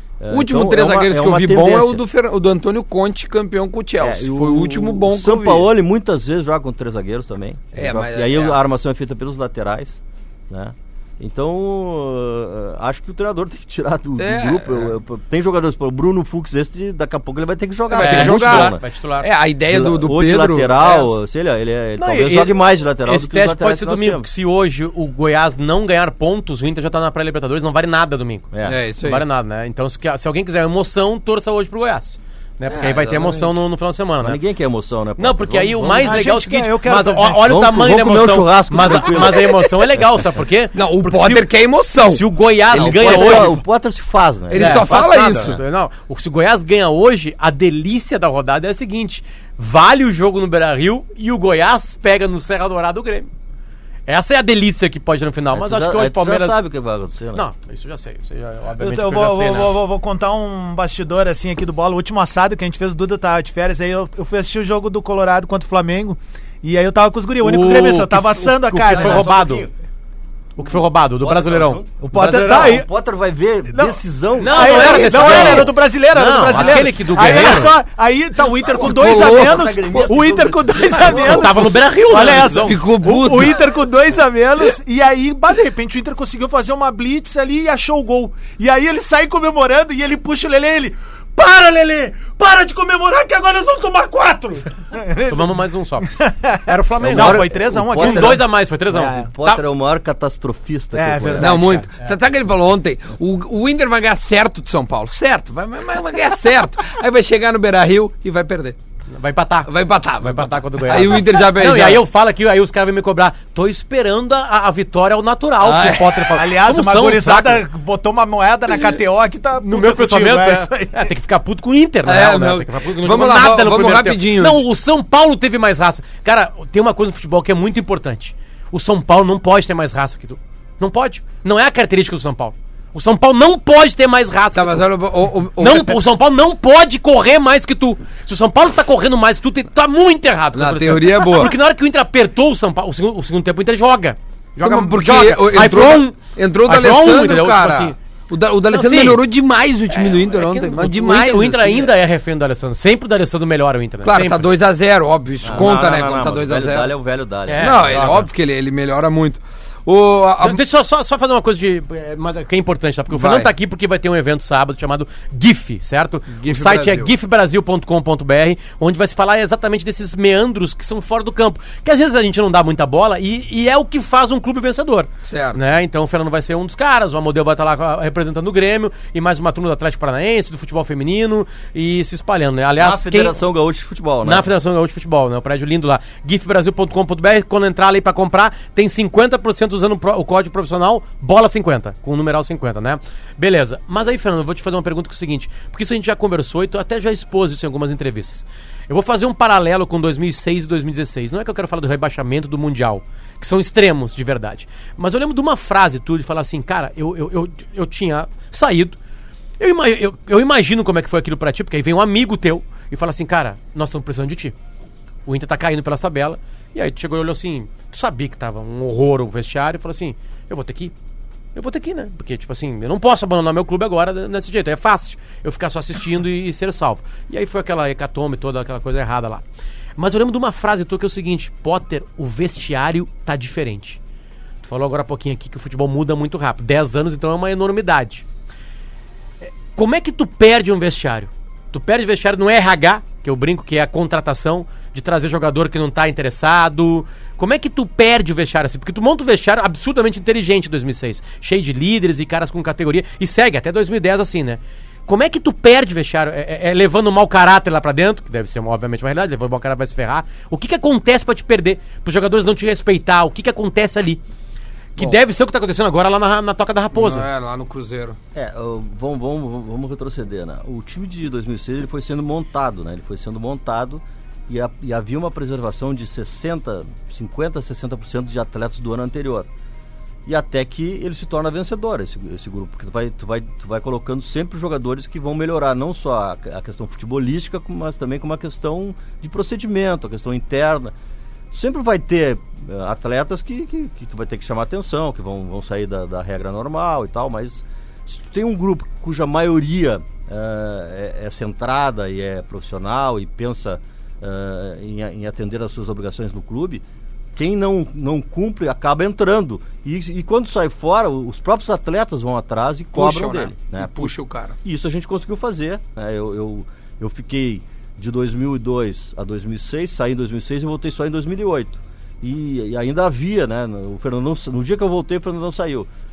É, O último então, três é uma- zagueiros é que eu vi bom é o tendência. do, Fer- o do Antônio Conte, campeão com o Chelsea. É, Foi o último bom o que eu vi. Sampaoli muitas vezes joga com três zagueiros também. É, mas e aí é- a armação é feita pelos laterais, né? Então, uh, acho que o treinador tem que tirar do, do É, grupo. Eu- eu- tem jogadores, o Bruno Fux, esse daqui a pouco ele vai ter que jogar. Vai ter É que jogar. bom, né? Vai titular. É, a ideia do, do Ou Pedro... de lateral, é, sei lá, ele, é, Não, talvez e- jogue mais de lateral Esse do teste pode ser domingo, temos. porque se hoje o Goiás não ganhar pontos, o Inter já tá na pré-Libertadores, não vale nada domingo. É. É, isso Não aí. vale nada, né? Então, se, se alguém quiser emoção, torça hoje pro Goiás. Né? Porque É, aí vai ter exatamente. emoção no, no final de semana, Mas né? ninguém quer emoção, né? Não, Potter? porque aí o Vamos- mais vamos- legal é o seguinte, quer- eu quero mas olha o Vamos- tamanho da vamos emoção. churrasco mas, mas a emoção é legal, sabe por quê? Não, o Porque Potter se, quer emoção. se o Goiás Não, o ganha Potter hoje... só- O Potter se faz, né? Ele É, só fala nada. isso. Não, o- se o Goiás ganha hoje, a delícia da rodada é a seguinte: vale o jogo no Beira Rio e o Goiás pega no Serra Dourada o Grêmio. Essa é a delícia que pode no final, mas tu acho já- que hoje o já Palmeiras. sabe o que vai acontecer, né? Não, isso eu já sei. Isso eu já, Eu, obviamente eu que eu já vou, sei, vou, né? vou- vou- vou contar um bastidor assim aqui do bola. O último assado que a gente fez, o Duda tava de férias, aí eu, eu fui assistir o jogo do Colorado contra o Flamengo. E aí eu tava com os guri, o único O gremista, eu tava assando a o que carne. foi né? roubado. O que foi roubado, do Potter Brasileirão. junto? O Potter tá aí. O Potter vai ver Não. decisão. Não, Aí, não era aí, desse não era, era do brasileiro, era Não, do brasileiro. aquele que do Aí, Guerreiro. olha só, aí tá o Inter com dois a menos. tá O Inter com dois a menos. Tava no Beira Rio, Olha né, essa. decisão. Ficou puto. O, Inter com dois a menos. E aí, de repente, o Inter conseguiu fazer uma blitz ali e achou o gol. E aí ele sai comemorando e ele puxa o Lelê ele. Para, Lelê! Para de comemorar que agora nós vamos tomar quatro! Tomamos mais um só. Era o Flamengo. Não, foi 3x1 o aqui. Com Potter- dois a mais, foi 3x1. É. O Potter é o maior catastrofista É, que verdade. Não, muito. cara. Sabe o que ele falou ontem? O, o Inter vai ganhar certo de São Paulo. Certo, vai, vai, vai ganhar certo. Aí vai chegar no Beira Rio e vai perder. Vai empatar. Vai empatar, Vai empatar contra o Goiás. Aí o Inter já Não, e aí eu falo aqui, aí os caras vêm me cobrar. Tô esperando a, a vitória ao natural, Ah, que é. o Potter fala. Aliás, Como uma são, gurizada fraco? botou uma moeda na KTO aqui, tá. No meu pensamento, é é isso aí. é, tem que ficar puto com o Inter, né? É, né? meu- Tem que ficar puto, não vamos lá, nada vamos- no vamos primeiro tempo. rapidinho. Não, o São Paulo teve mais raça. Cara, tem uma coisa no futebol que é muito importante. O São Paulo não pode ter mais raça que tu. Não pode. Não é a característica do São Paulo. O São Paulo não pode ter mais raça. Tá, mas olha, o, o, o, Não, o São Paulo não pode correr mais que tu. Se o São Paulo tá correndo mais que tu, tá muito errado. Na Tá teoria é boa. Porque na hora que o Inter apertou o São Paulo, o segundo, o segundo tempo o Inter joga. Joga Como, porque joga. entrou, entrou o D'Alessandro, entendeu? Tipo cara. assim, o da- o D'Alessandro Não, melhorou demais o time do Inter é ontem. o- Mas o demais. Inter, o Inter assim, ainda né? é refém do Alessandro. Sempre o D'Alessandro melhora o Inter, né? Claro, Sempre. tá 2x0, óbvio. Isso Não, conta, não, né? não, Quando não, tá mas o velho 2x0. Dália é o velho Dália. É. Não, ele, joga. óbvio que ele, ele melhora muito. O, a- a- Então, Deixa eu só, só fazer uma coisa de, eh, mas, que é importante, tá? Porque o Vai. Fernando tá aqui porque vai ter um evento sábado chamado GIF, certo? GIF o site é Brasil. gifbrasil.com.br, onde vai se falar exatamente desses meandros que são fora do campo. Que às vezes a gente não dá muita bola e, e é o que faz um clube vencedor. Certo. Né? Então o Fernando vai ser um dos caras, o Amodeu vai estar lá ah, representando o Grêmio e mais uma turma do Atlético Paranaense, do futebol feminino e se espalhando, né? Aliás, Na Federação Gaúcha de Futebol, né? na Federação Gaúcha de Futebol, né? O prédio lindo lá. gifbrasil.com.br. Quando entrar ali pra comprar, tem 50% usando o, código profissional bola50, com o numeral 50, né? Beleza. Mas aí, Fernando, eu vou te fazer uma pergunta que é o seguinte, porque isso a gente já conversou e tu até já expôs isso em algumas entrevistas. Eu vou fazer um paralelo com 2006 e 2016. Não é que eu quero falar do rebaixamento do Mundial, que são extremos de verdade. Mas eu lembro de uma frase tu de falar assim, cara, eu, eu, eu, eu tinha saído, eu, eu, eu imagino como é que foi aquilo pra ti, porque aí vem um amigo teu e fala assim, cara, nós estamos precisando de ti. O Inter tá caindo pelas tabelas. E aí tu chegou e olhou assim, tu sabia que tava um horror o vestiário e falou assim, eu vou ter que ir. Eu vou ter que ir, né? Porque, tipo assim, eu não posso abandonar meu clube agora desse jeito. É fácil eu ficar só assistindo e, e ser salvo. E aí foi aquela hecatombe toda, aquela coisa errada lá. Mas eu lembro de uma frase tua que é o seguinte, Potter, o vestiário tá diferente. Tu falou agora há pouquinho aqui que o futebol muda muito rápido. 10 anos, então, é uma enormidade. Como é que tu perde um vestiário? Tu perde vestiário no RH, que eu brinco que é a contratação de trazer jogador que não tá interessado. Como é que tu perde o vestiário assim? Porque tu monta um vestiário absurdamente inteligente em 2006, cheio de líderes e caras com categoria e segue até 2010 assim, né? Como é que tu perde vestiário? É, é- é levando um mau caráter lá pra dentro, que deve ser obviamente uma realidade, levando um mau caráter vai se ferrar. O que que acontece pra te perder? Para os jogadores não te respeitar? O que que acontece ali? Que deve ser o que tá acontecendo agora lá na, na Toca da Raposa. É, lá no Cruzeiro. É, uh, vamos, vamos, vamos retroceder, né? O time de 2006 ele foi sendo montado, né? Ele foi sendo montado e, ha- e havia uma preservação de 60, 50, 60% de atletas do ano anterior. E até que ele se torna vencedor, esse, esse grupo, porque tu vai, tu, vai, tu vai colocando sempre jogadores que vão melhorar não só a, a questão futebolística, mas também como a questão de procedimento, a questão interna. Sempre vai ter eh, atletas que, que, que tu vai ter que chamar atenção, que vão, vão sair da, da regra normal e tal, mas se tu tem um grupo cuja maioria eh, é, é centrada e é profissional e pensa eh, em, em atender às suas obrigações no clube, quem não, não cumpre acaba entrando. E, e quando sai fora, os próprios atletas vão atrás e cobram Puxam, né? dele. né? E puxa o cara. Isso a gente conseguiu fazer. né? Eu, eu, eu fiquei de 2002 a 2006, saí em 2006 e voltei só em 2008. E, e ainda havia, né? O Fernando no dia que eu voltei, o Fernando não saiu.